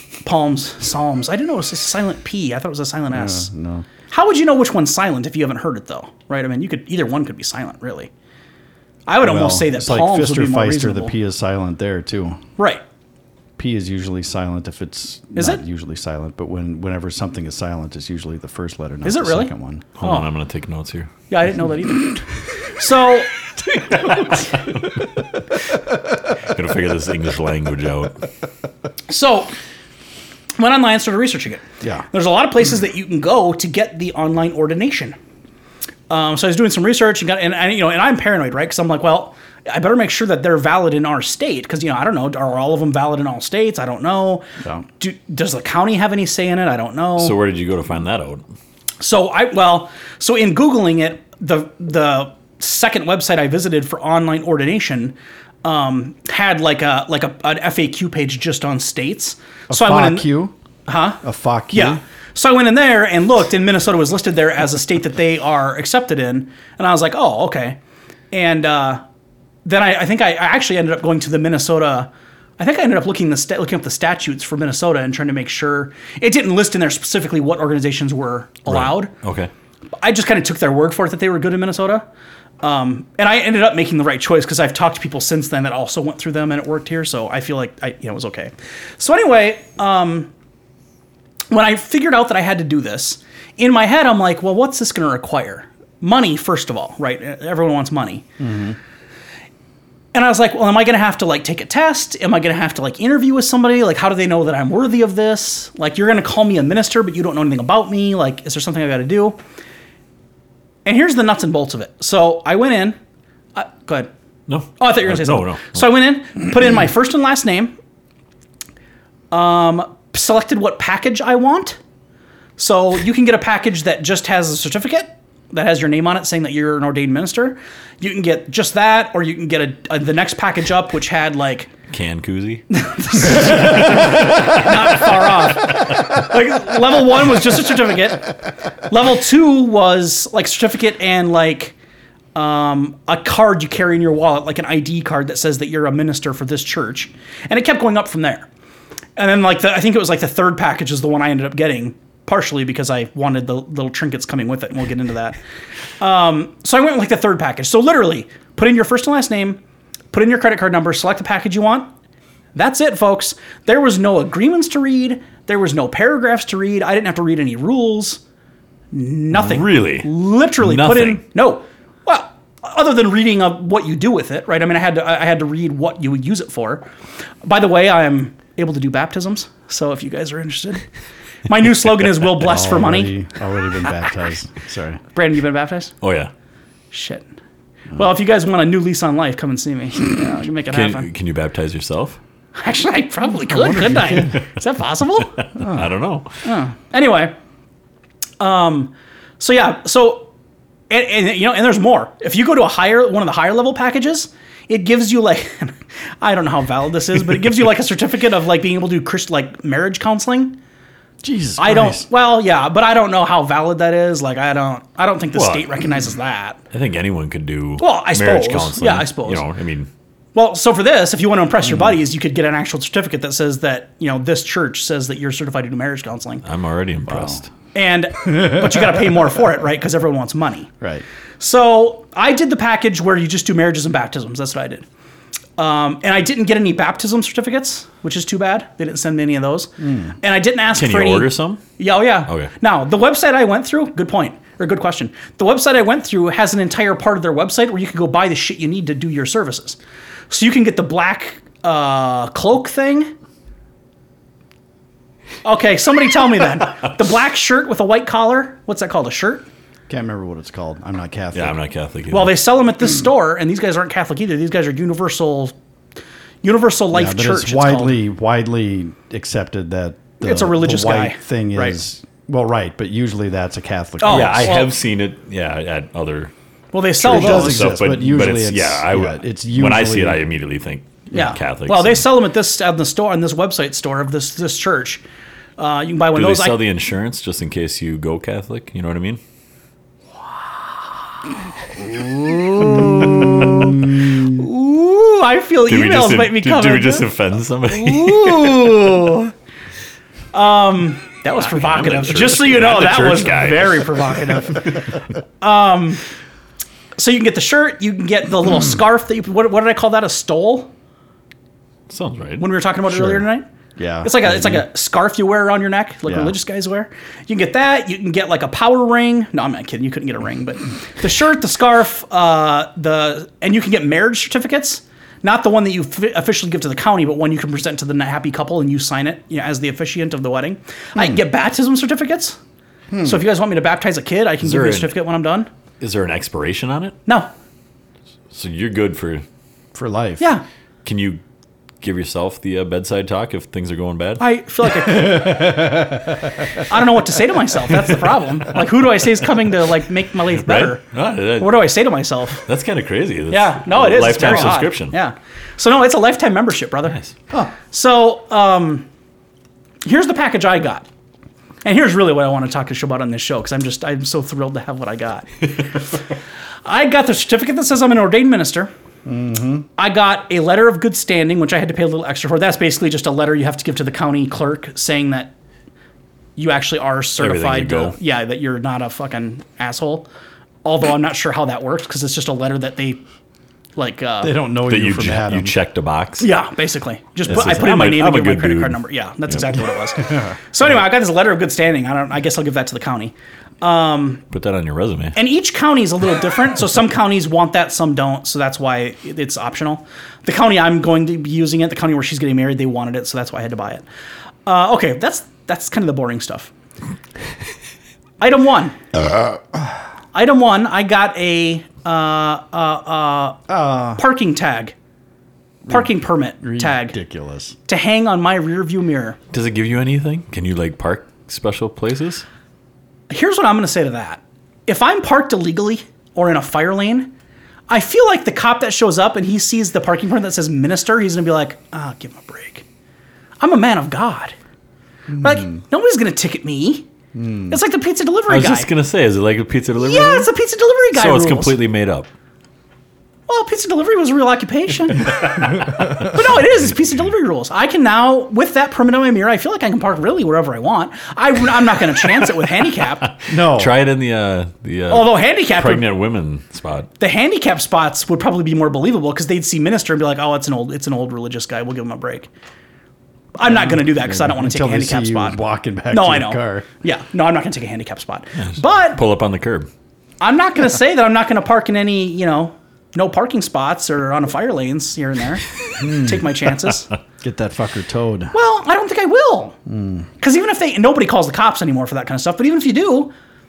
Palms, psalms. I didn't know it was a silent P. I thought it was a silent S. No. How would you know which one's silent if you haven't heard it though? Right? I mean, you could either one could be silent, really. I would Well, almost say that it's like palms Fister would be more Feister, reasonable. the P is silent there too. Right. P is usually silent if it's Is not it? usually silent, but when whenever something is silent, it's usually the first letter, not Is it the really? second one. Hold Oh. on, I'm gonna take notes here. Yeah, I didn't know that either. so Gotta figure this English language out. So, went online and started researching it. Yeah. There's a lot of places that you can go to get the online ordination. Um, so I was doing some research and got and, and you know and I'm paranoid, right? Because I'm like, well, I better make sure that they're valid in our state because you know I don't know are all of them valid in all states? I don't know. No. Do, does the county have any say in it? I don't know. So where did you go to find that out? So I well, so in googling it, the the second website I visited for online ordination um, had like a like a an FAQ page just on states. so I went fuck in, you. Huh? A fuck you. yeah. So I went in there and looked, and Minnesota was listed there as a state that they are accepted in, and I was like, oh, okay. And uh, then I, I think I, I actually ended up going to the Minnesota. I think I ended up looking the sta- looking up the statutes for Minnesota and trying to make sure it didn't list in there specifically what organizations were allowed. Okay. I just kind of took their word for it that they were good in Minnesota. Um, and I ended up making the right choice because I've talked to people since then that also went through them and it worked here. So I feel like I, you know, it was okay. So anyway, um, when I figured out that I had to do this, in my head, I'm like, well, what's this going to require? Money, first of all, right? Everyone wants money. And I was like, well, am I going to have to like take a test? Am I going to have to like interview with somebody? Like, how do they know that I'm worthy of this? Like, you're going to call me a minister, but you don't know anything about me. Like, is there something I got to do? And here's the nuts and bolts of it. So I went in. Uh, go ahead. No. Uh, Oh, I thought you were going to say no, something. no. So I went in, put in my first and last name, um, selected what package I want. So you can get a package that just has a certificate that has your name on it saying that you're an ordained minister. You can get just that, or you can get a, a, the next package up, which had like Can koozie? far off. Like level one was just a certificate. Level two was like certificate and like um, a card you carry in your wallet, like an ID card that says that you're a minister for this church, and it kept going up from there. And then like the, I think it was like the third package is the one I ended up getting, partially because I wanted the little trinkets coming with it, and we'll get into that. Um, so I went with like the third package. So literally, put in your first and last name, put in your credit card number, select the package you want, that's it, folks. There was no agreements to read. There was no paragraphs to read. I didn't have to read any rules. Nothing. really? Literally put in Nothing. no. Well, other than reading of what you do with it, right? I mean, I had to I had to read what you would use it for. By the way, I'm able to do baptisms, so if you guys are interested, my new slogan is "We'll bless for money." Already, already been baptized. Sorry. Brandon, you been baptized? Oh yeah. Shit. Well, if you guys want a new lease on life, come and see me. Yeah, I can make it happen. Can, can you baptize yourself? Actually, I probably could, couldn't I? Is that possible? I don't know. Oh, anyway um so yeah so and, and you know and there's more if you go to a higher one of the higher level packages it gives you like i don't know how valid this is but it gives you like a certificate of like being able to do Christ, like marriage counseling Jesus. i don't Christ. well yeah but i don't know how valid that is like i don't i don't think the Well, state recognizes that I think anyone could do. Well, I marriage suppose. counseling. Yeah, I suppose. You know, I mean, well so for this if you want to impress your buddies you could get an actual certificate that says that you know this church says that you're certified to do marriage counseling I'm already impressed. and but you got to pay more for it right because everyone wants money Right. So I did the package where you just do marriages and baptisms. That's what I did. Um, and I didn't get any baptism certificates, which is too bad. They didn't send me any of those. And I didn't ask Hmm. Can for you any. order some? Yeah, oh yeah. Okay. Now the website I went through. Good point or good question. The website I went through has an entire part of their website where you can go buy the shit you need to do your services. So you can get the black uh, cloak thing. Okay, somebody tell me then. The black shirt with a white collar. What's that called? A shirt? Can't remember what it's called. I'm not Catholic. Yeah, I'm not Catholic. Either. Well, they sell them at this store, and these guys aren't Catholic either. These guys are Universal, Universal Life Yeah, but Church. it's it's called. widely widely accepted that the, It's a religious the white guy. thing Right. is well, right, but usually that's a Catholic. Oh, thing. yeah, I well- have seen it. Yeah, at other. well, they sell It does those. exist, but usually it's- yeah. I would. yeah, it's when I see it, usually- I immediately think mm, yeah, Catholic. Well, they so- sell them at this on the store on this website store of this this church. Uh, you can buy one of Do they those. sell I, the insurance just in case you go Catholic? You know what I mean? I feel Did we emails just, might be did- coming. did we just offend somebody? Ooh. Um, that was provocative. church- Just so you know, I'm the that church was guy. very provocative. um, so you can get the shirt, you can get the little Hmm. scarf that you. What, what did I call that? A stole Sounds right. when we were talking about it Sure. earlier tonight. Yeah. It's like a it's like a scarf you wear around your neck, like Yeah. religious guys wear. You can get that. You can get like a power ring. No, I'm not kidding. You couldn't get a ring, but the shirt, the scarf, uh, the and you can get marriage certificates. Not the one that you fi- officially give to the county, but one you can present to the na- happy couple and you sign it you know, as the officiant of the wedding. I can get baptism certificates. So if you guys want me to baptize a kid, I can give there you a an- certificate when I'm done. Is there an expiration on it? No, So you're good for. for life. yeah, Can you give yourself the uh, bedside talk if things are going bad? I feel like I, I don't know what to say to myself. That's the problem. Like, who do I say is coming to like make my life better? No, Ah, that- What do I say to myself? that's kind of crazy. That's Yeah, no, a it is It's Lifetime very odd. subscription. Yeah, so no, it's a lifetime membership, brother. Nice. So, um, here's the package I got, and here's really what I want to talk to you about on this show because I'm just I'm so thrilled to have what I got. I got the certificate that says I'm an ordained minister. I got a letter of good standing, which I had to pay a little extra for. That's basically just a letter you have to give to the county clerk saying that you actually are certified. go. to- yeah, that you're not a fucking asshole. Although I'm not sure how that works because it's just a letter that they like. Uh, They don't know That you, you, from che- Adam. you checked a box. yeah, basically. Just put, I is- put in I'm my a- name I'm and a give my good credit card dude. number. Yeah, that's exactly what it was. so anyway, I got this letter of good standing. I don't. I guess I'll give that to the county. Put that on your resume. And each county is a little different. so some counties want that, some don't. So that's why it- it's optional. The county I'm going to be using it, the county where she's getting married, they wanted it, so that's why I had to buy it. Uh, okay, that's that's kind of the boring stuff. Item one. Uh-huh. Item one. I got a uh, uh, uh, parking tag, parking permit tag. Ridiculous. to hang on my rearview mirror. Does it give you anything? Can you like park special places? Here's what I'm going to say to that. If I'm parked illegally or in a fire lane, I feel like the cop that shows up and he sees the parking permit that says minister, he's going to be like, ah, give him a break. I'm a man of God. Hmm. Like, nobody's going to ticket me. It's like the pizza delivery I was guy. just gonna say, is it like a pizza delivery? yeah, thing? it's the pizza delivery guy. so it's rules. completely made up. Well, pizza delivery was a real occupation. but no, it is. It's pizza delivery rules. I can now, with that permit on my mirror, I feel like I can park really wherever I want. I, I'm not going to chance it with handicap. No. Try it in the uh, the uh, Although handicapped, would- pregnant women spot. the handicap spots would probably be more believable because they'd see minister and be like, "Oh, it's an old, it's an old religious guy. We'll give him a break." I'm not going to do that because I don't want to take Until a they see handicap you spot. walking back no, to I your know. car. Yeah, no, I'm not going to take a handicap spot. But Pull up on the curb. I'm not going to say that I'm not going to park in any, you know, no parking spots or on a fire lanes here and there. Hmm. take my chances. Get that fucker towed. Well, I don't think I will. Because even if they, nobody calls the cops anymore for that kind of stuff, but even if you do,